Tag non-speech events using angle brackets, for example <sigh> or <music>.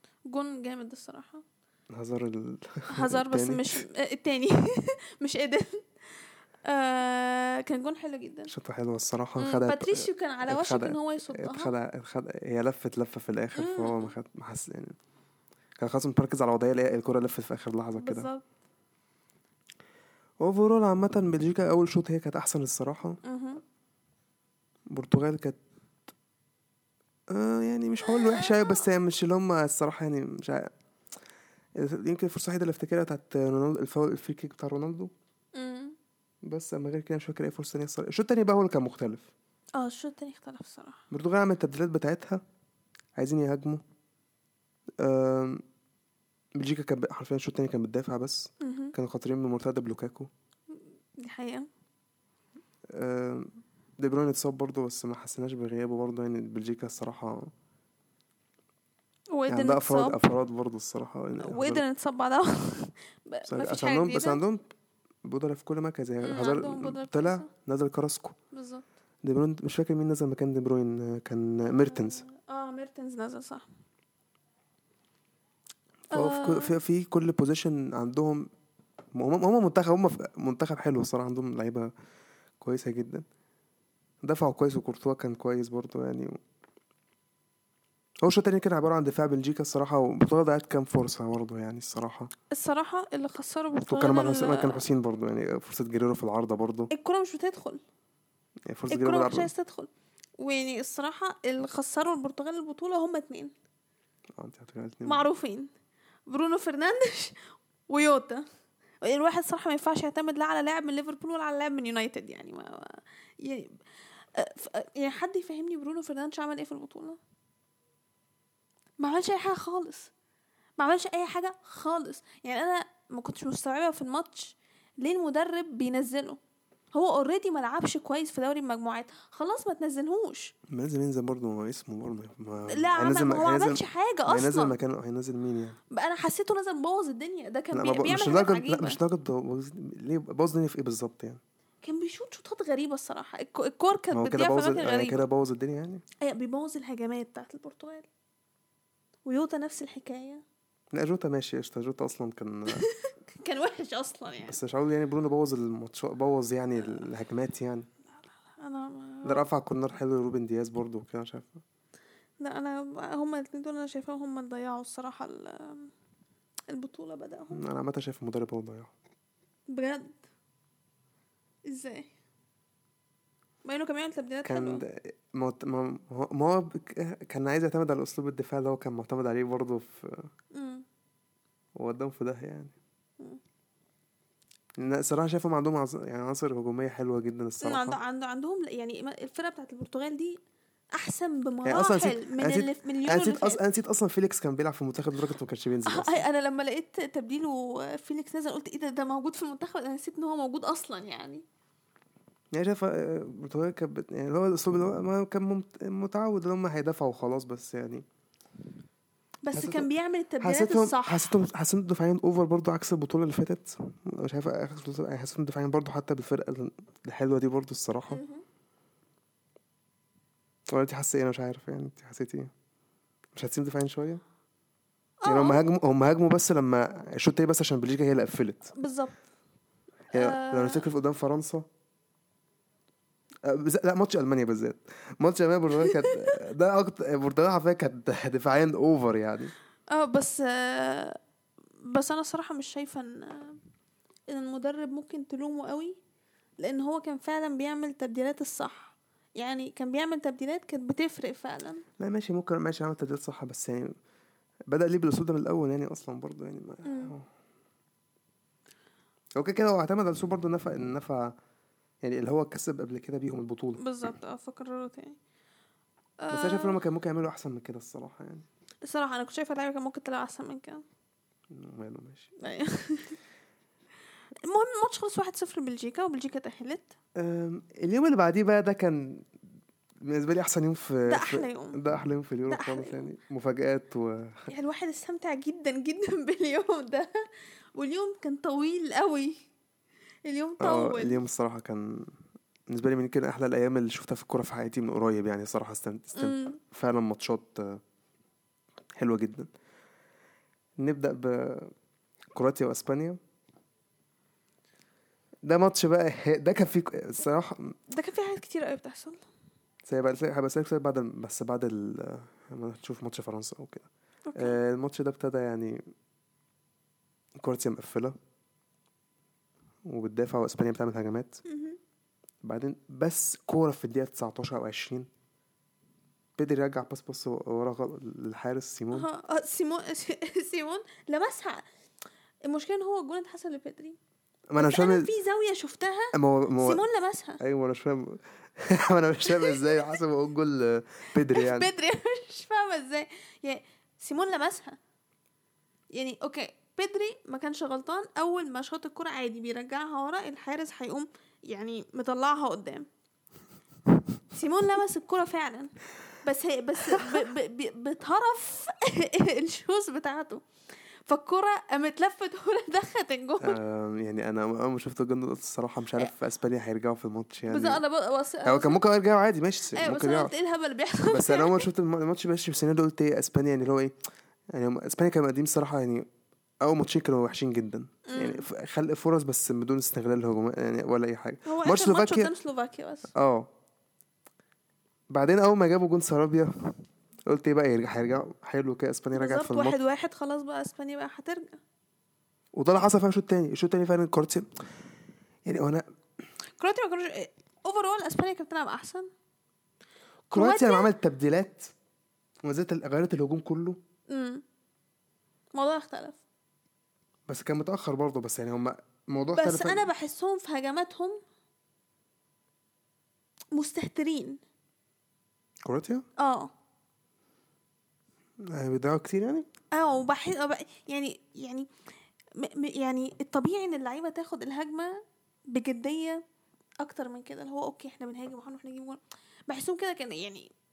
جون جامد <laughs> الصراحه هزار ال... هزار بس التاني. مش آه، التاني <laughs> مش قادر آه كان جون حلو جدا شوطة حلوة الصراحة مم، خدها باتريسيو كان على وشك اتخدع- ان هو يصدها اتخدع اتخدع هي لفت لفة في الآخر مم. فهو ما خد ما حس يعني كان خلاص مركز على الوضعية لقى الكرة لفت في آخر لحظة كده بالظبط اوفرول عامة بلجيكا أول شوط هي كانت أحسن الصراحة مهم. البرتغال كانت آه يعني مش هقول وحشة أوي، بس هي مش اللي هم الصراحة يعني مش ع... يمكن الفرصة الوحيدة اللي افتكرها بتاعت رونالدو الفاول الفري كيك بتاع رونالدو مم. بس اما غير كده مش فاكر اي فرصة تانية الصراحة الشوط التاني بقى هو اللي كان مختلف اه الشوط التاني اختلف الصراحه البرتغال عملت التبديلات بتاعتها عايزين يهاجموا آم، بلجيكا كان ب- حرفيا الشوط التاني كان بتدافع بس مهم. كانوا خاطرين من مرتدى بلوكاكو دي يعني حقيقه آم، دي بروين اتصاب برضه بس ما حسيناش بغيابه برضه يعني بلجيكا الصراحة يعني وقدر عندها افراد اتصاب افراد برضه الصراحة يعني وقدر اتصاب بعدها <laughs> ب- بس مفيش بس حاجه عندهم بس جديده عندهم بودرة في كل مركز يعني مم، عندهم بودرة هازارد طلع كويسة. نزل كراسكو بالظبط دي بروين مش فاكر مين نزل مكان دي بروين آه، كان ميرتنز اه ميرتنز نزل صح آه. فهو في كل- في, في كل بوزيشن عندهم هم هم منتخب هم في- منتخب حلو الصراحة عندهم لعيبة كويسة جدا دفعوا كويس وكورتوا كان كويس برضه يعني و... هو الشوط التاني كان عبارة عن دفاع بلجيكا الصراحة والبطولة ضيعت كام فرصة برضه يعني الصراحة الصراحه اللي خسروا وكان مع البرتغال حسين ال- كان حسين برضه يعني فرصة جريرو في العارضة برضه الكرة مش بتدخل يعني فرصة جريرو الكرة مش بالعارضة عايز تدخل ويعني الصراحة اللي خسروا البرتغال البطولة هما اتنين اه انت هتقول على اتنين. معروفين برونو فرنانديز <laughs> ويوتا الواحد صراحة ما ينفعش يعتمد لا على لاعب من ليفربول ولا على لاعب من يونايتد يعني أه، ما ما- يعني أ- ف- يعني حد يفهمني برونو فرنانديز عمل ايه في إيه البطولة ما عملش اي حاجه خالص ما عملش اي حاجه خالص يعني انا ما كنتش مستوعبه في الماتش ليه المدرب بينزله هو اوريدي ما لعبش كويس في دوري المجموعات خلاص ما تنزلهوش ما لازم ينزل برضه ما هو اسمه برضه ما لا عمل هينزل- هو ما هينزل- عملش حاجه هينزل اصلا مكان هينزل مين يعني بقى انا حسيته نزل بوظ الدنيا ده كان لا بي... ما بق- بيعمل مش حاجات لدرجه لا عجيبه مش لدرجه ده بوظ- ليه بوظ الدنيا في ايه بالظبط يعني كان بيشوط شوطات غريبه الصراحه الك- الكور ما هو كانت كده بتضيع في بوظ اماكن يعني غريبه كده بوظ الدنيا يعني أي- بيبوظ الهجمات بتاعت البرتغال ويوتا نفس الحكايه لا جوتا ماشي قشطه جوتا اصلا كان <laughs> كان وحش اصلا يعني بس مش عاوز يعني برونو بوظ الماتش بوظ يعني الهجمات يعني انا ما... ده رفع كورنر حلو لروبن دياز برضه وكده مش عارف لا انا هما الاثنين دول انا شايفاهم هما اللي ضيعوا الصراحه ال- البطوله بداهم انا عامه شايف المدرب هو اللي ضيعه بجد ازاي ما انه كان بيعمل تبديلات كان حلوه ده- ما هو- ما هو- ما هو بك- كان عايز يعتمد على اسلوب الدفاع اللي هو كان معتمد عليه برضه في مم. وقدام في ده يعني مم. لأن الصراحه شايفهم عندهم عز- يعني عناصر هجوميه حلوه جدا إن عند... الصراحه عند... عندهم يعني ما- الفرقه بتاعت البرتغال دي احسن يعني أصلاً بمراحل نسيت- من أنا نسيت- اللي في- من انا اليورو اللي نسيت فات اصلا انا نسيت اصلا فيليكس كان بيلعب في المنتخب لدرجه إنه ما كانش بينزل <laughs> آه، أصلاً. أي- انا لما لقيت تبديله فيليكس نزل قلت ايه ده ده موجود في المنتخب انا نسيت ان هو موجود اصلا يعني يعني شايف آه، البرتغال كانت بت- يعني اللي هو الاسلوب اللي هو ما كان ممت- متعود ان هم هيدافعوا وخلاص بس يعني بس حسيته- كان بيعمل التبديلات حسيتهم الصح حسيتهم حسيتهم دفاعيا اوفر برضو عكس البطوله اللي فاتت مش عارف آخر بطولة- يعني حسيتهم دفاعيا برضو حتى بالفرقه ال- الحلوه دي برضو الصراحه مهم. ولا انت حاسه ايه انا مش عارف يعني انت حسيتي ايه مش هتسيب دفاعيا شويه يعني هم اه هاجموا هم هاجموا بس لما الشوط التاني بس عشان بلجيكا هي اللي قفلت بالظبط يعني لو آه. نفتكر في قدام فرنسا آه، بز- لا ماتش المانيا بالذات ماتش المانيا البرتغال كانت ده اكتر البرتغال حرفيا كانت دفاعيا اوفر يعني اه بس آه بس انا صراحة مش شايفة ان ان المدرب ممكن تلومه قوي لان هو كان فعلا بيعمل تبديلات الصح يعني كان بيعمل تبديلات كانت بتفرق فعلا لا ماشي ممكن ماشي عمل تدريب صح بس يعني بدأ ليه بالاسلوب ده من الاول يعني اصلا برضه يعني ما مم. هو- هو كده كده هو اعتمد على الاسلوب برضه نفع نفع يعني اللي هو كسب قبل كده بيهم البطوله بالظبط اه فكرره تاني بس انا شايف ان آه، هم كان ممكن يعملوا احسن من كده الصراحه يعني الصراحة انا كنت شايفة اللعيبة كان ممكن تلعب احسن من كده ماله ماشي أيوة. <laughs> المهم الماتش خلص واحد صفر بلجيكا وبلجيكا تأهلت أم، اليوم اللي بعديه بقى ده كان بالنسبه لي احسن يوم في ده في- احلى يوم ده احلى يوم في اليورو ده أحلى خالص يوم. يعني مفاجآت و يعني الواحد استمتع جدا جدا <laughs> باليوم ده واليوم كان طويل قوي اليوم اه طول اليوم الصراحه كان بالنسبه لي من كان احلى الايام اللي شفتها في الكوره في حياتي من قريب يعني الصراحه استمت... استمت... مم. فعلا ماتشات آه، حلوه جدا نبدا بكرواتيا واسبانيا ده ماتش بقى <laughs> ده كان فيه الصراحه ده كان في حاجات كتير قوي بتحصل سيب هبقى أسألك سؤال بعد الم- بس بعد ال لما تشوف ماتش فرنسا او كده أوكي. آه، الماتش ده ابتدى يعني كرواتيا مقفله وبتدافع واسبانيا بتعمل هجمات مهم. بعدين بس كوره في الدقيقه 19 او 20 بدري يرجع باس باس ورا غل- للحارس سيمون أها. اه سيمون <laughs> سيمون لمسها المشكله ان هو الجون اتحسب لبدري ما انا مش بس انا فاهم في زاويه شفتها ما هو ما هو- سيمون لمسها ايوه انا مش فاهم <laughs> انا مش فاهم ازاي حسب اقول جول <laughs> بدري يعني بدري مش فاهمه ازاي يعني سيمون لمسها يعني اوكي بدري ما كانش غلطان اول ما شاط الكره عادي بيرجعها ورا الحارس هيقوم يعني مطلعها قدام سيمون لمس الكره فعلا بس هي بس ب ب ب بتهرف <laughs> الشوز بتاعته فالكره قامت لفت ورا دخلت الجول آم، يعني انا اول ما شفت الجول ده قلت الصراحه مش عارف اسبانيا هيرجعوا في الماتش آه. بس يعني انا بص هو كان ممكن يرجعوا عادي ماشي ايوه بس ممكن انا يرجعوا قلت ايه الهبل اللي بيحصل بس انا اول ما شفت الم- الماتش ماشي بس ده قلت ايه اسبانيا يعني اللي هو ايه يعني هم- اسبانيا كانوا مقدمين الصراحه يعني اول ماتشين كانوا وحشين جدا يعني مم. ف- خلق فرص بس بدون استغلال الهجوم يعني ولا اي حاجه هو ماتش ماتش سلوفاكيا- سلوفاكيا قدام سلوفاكيا بس اه بعدين اول ما جابوا جون سرابيا قلت ايه بقى يرجع هيرجع حلو كده اسبانيا رجعت في بالظبط الماتش واحد واحد خلاص بقى اسبانيا بقى هترجع وده اللي حصل فعلا الشوط التاني الشوط التاني فعلا كرواتيا يعني هو انا كرواتيا ما كانوش اوفرول اسبانيا كانت بتلعب احسن كرواتيا كرواتيا؟ لما عملت تبديلات وما زالت غيرت الهجوم كله امم الموضوع اختلف بس كان متاخر برضه بس يعني هم الموضوع بس اختلف انا بحسهم في هجماتهم مستهترين آه. كرواتيا اه آه، بيضيعوا كتير يعني اه وبحس يعني يعني م... م... يعني الطبيعي ان اللعيبه تاخد الهجمه بجديه اكتر من كده اللي هو اوكي احنا بنهاجم وهنروح نجيب جول بحسهم كده كان يعني